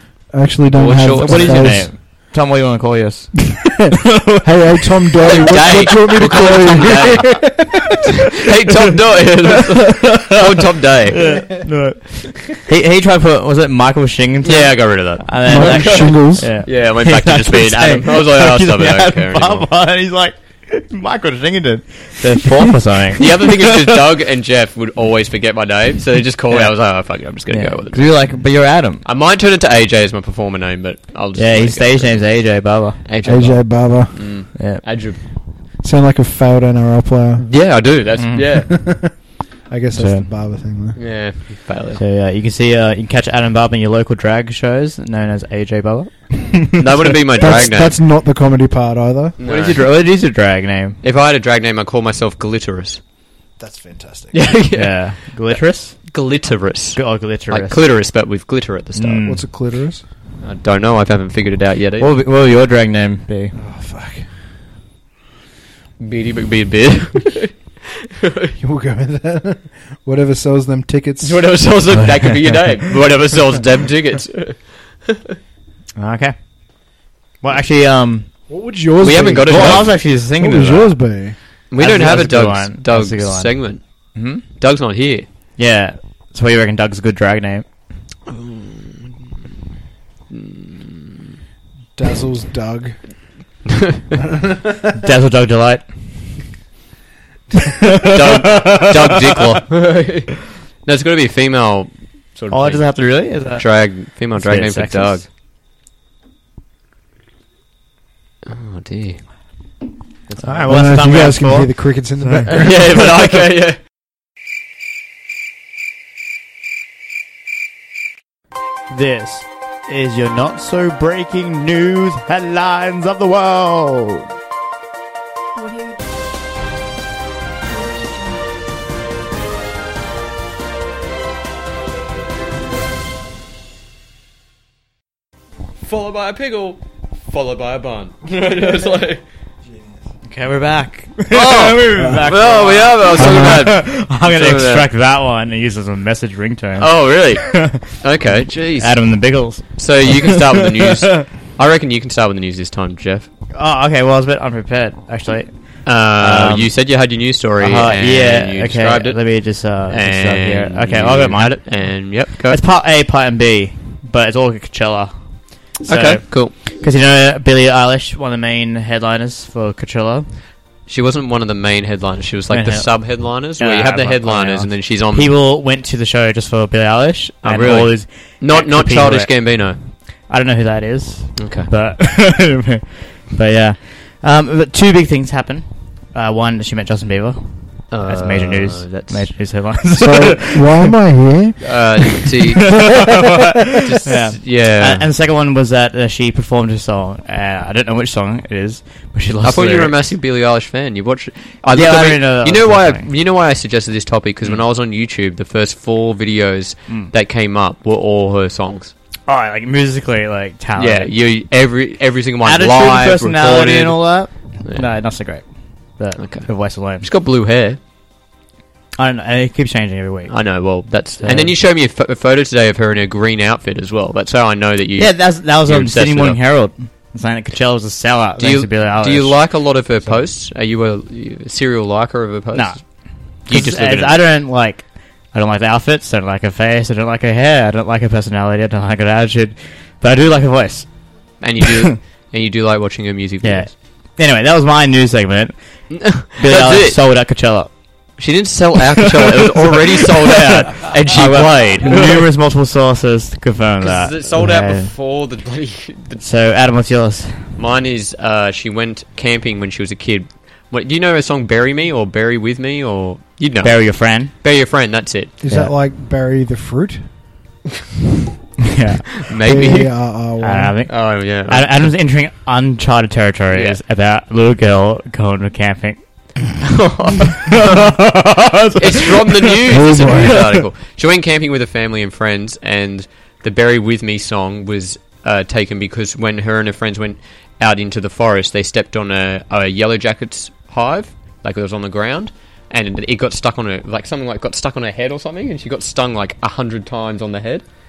I actually don't Well, have. sure. a What is your face. name? Tell me what you want to call us. hey, hey, Tom Dory, what, Day. what do you want me to call you? hey, Tom Doy. oh, Tom Day. no. He, he tried to put, was it Michael Shington? Yeah, I got rid of that. And then Mike Shingles. Yeah. Yeah, I went back to just being Adam. I was like, oh, stop it, I don't care anymore. And he's like, Michael Shington. They're fourth or something. The other thing is just Doug and Jeff would always forget my name, so they just call me. I was like, oh, fuck it, I'm just going to Yeah. go with it. 'Cause you're like, but you're Adam. I might turn it to AJ as my performer name, but I'll just. Yeah, let it Mm. his go. stage name's AJ Baba. AJ Barber. Yeah. Adjib. Sound like a failed NRL player. Yeah, I do. That's Mm. yeah, I guess that's So- the Barber thing, though. yeah. Failure. So yeah, you can see uh, you can catch Adam Baba in your local drag shows known as AJ Baba. That wouldn't be my That's, drag name. Mm. that's not the comedy part either. No. What is your dra- what is your drag name? If I had a drag name, I'd call myself Glitterous. That's fantastic. yeah, Yeah, glitterous. Glitterous. G- oh, glitterous. Like clitoris, but with glitter at the start. Mm. What's a clitoris? I don't know. I haven't figured it out yet. what, would, what would your drag name be? Oh, fuck. Beady McBeard Beard. You'll go with that. Whatever sells them tickets. Whatever sells them, that could be your name. Whatever sells them tickets. Okay. Well, actually, um, What would yours We be? haven't got it. well, Doug- I was actually just What thinking would of yours be? We That's- don't have that's a a good one. Doug's, That's Doug's a good one. segment. that. Hmm? Doug's not here. Yeah. So what do you reckon Doug's a good drag name? Dazzles Doug. Dazzle Doug Delight. Doug, Doug Dickler. no, it's got to be a female sort Oh, of it doesn't thing. have to really. Is that? drag female It's a drag bit name for sexist. Doug. Oh dear. All right. I Well, don't know that's if the time you we have guys can hear for. the crickets in the Sorry. background. yeah, but I okay, yeah. This is your not so breaking news headlines of the world. Followed by a pickle, followed by a bun. it's like, Okay, we're back. Oh! we're back. well, we have. I was talking about. I'm going to So, uh, extract that one and use it as a message ringtone. Oh, really? Okay, jeez. Adam and the Biggles. So you can start with the news. I reckon you can start with the news this time, Jeff. Oh, okay. Well, I was a bit unprepared, actually. Uh, Um, you said you had your news story. Uh-huh, and yeah. You okay. described it. Let me just. Uh, just start and here. Okay. you I'll go mine. had it. And yep, go. It's part A, part and B, but it's all Coachella. okay, cool. Because you know Billie Eilish, one of the main headliners for Coachella. She wasn't one of the main headliners. She was like Main the head- Ah, sub headliners. Yeah, where you I have the have my- headliners, and then she's on. People went to the show just for Billie Eilish. Um, Oh, and really? all these, not not people childish that- Gambino. I don't know who that is. Okay. but but yeah, um, but two big things happen. Uh, one, she met Justin Bieber. That's major news. uh, That's major news headlines. So, why am I here? Uh, see, just- Yeah. yeah. Uh, and the second one was that uh, she performed her song. Uh, I don't know which song it is, but she lost. I thought the you were a lyrics. massive Billie Eilish fan. You watch. I Yeah, looked I up- didn't know that you was know why? I, happening. you know why I suggested this topic because when Mm. I was on YouTube, the first four videos Mm. that came up were all her songs. All right, like musically, like talent. yeah, you every every single one Ah, attitude, live, personality, recorded. and all that. Yeah. No, not so great. But Okay. her voice alone. She's got blue hair. I don't know. It keeps changing every week. I know. Well, that's Yeah. and then you showed me a, pho- a photo today of her in a green outfit as well. That's how I know that you. yeah, that's, that was You're on obsessed Sydney with Morning her. Herald saying that Coachella was a sellout. do thanks you to "Oh, Billie Eilish. do you like a lot of her posts? Are you a, you a serial liker of her posts? Nah. You Because just look at it. I don't like. I don't like the outfits. I don't like her face. I don't like her hair. I don't like her personality. I don't like her attitude. But I do like her voice. and you do and you do like watching her music Yeah. videos. Anyway, that was my news segment. Billie That's Eilish it. sold out Coachella. She didn't sell out Coachella. It was already sold out, and she I got played. Numerous multiple sources to confirm that. Because it sold out Yeah. before the bloody. The, So Adam, what's yours? mine is uh, she went camping when she was a kid. What, do you know her song "Bury Me" or "Bury with Me" or you'd know Bury your friend. "Bury Your Friend"? That's it. Is Yeah. that like bury the fruit? yeah. Maybe. B-E-R-R-Y. I think. Oh yeah. Ad- Adam's entering uncharted territory Yeah. is about little girl going to camping. it's from the news. Oh it's a boy. news article. She went camping with her family and friends, and the "Bury with Me" song was uh, taken because when her and her friends went out into the forest, they stepped on a, a yellow jacket's hive, like it was on the ground, and it got stuck on her, like something like got stuck on her head or something, and she got stung like a hundred times on the head,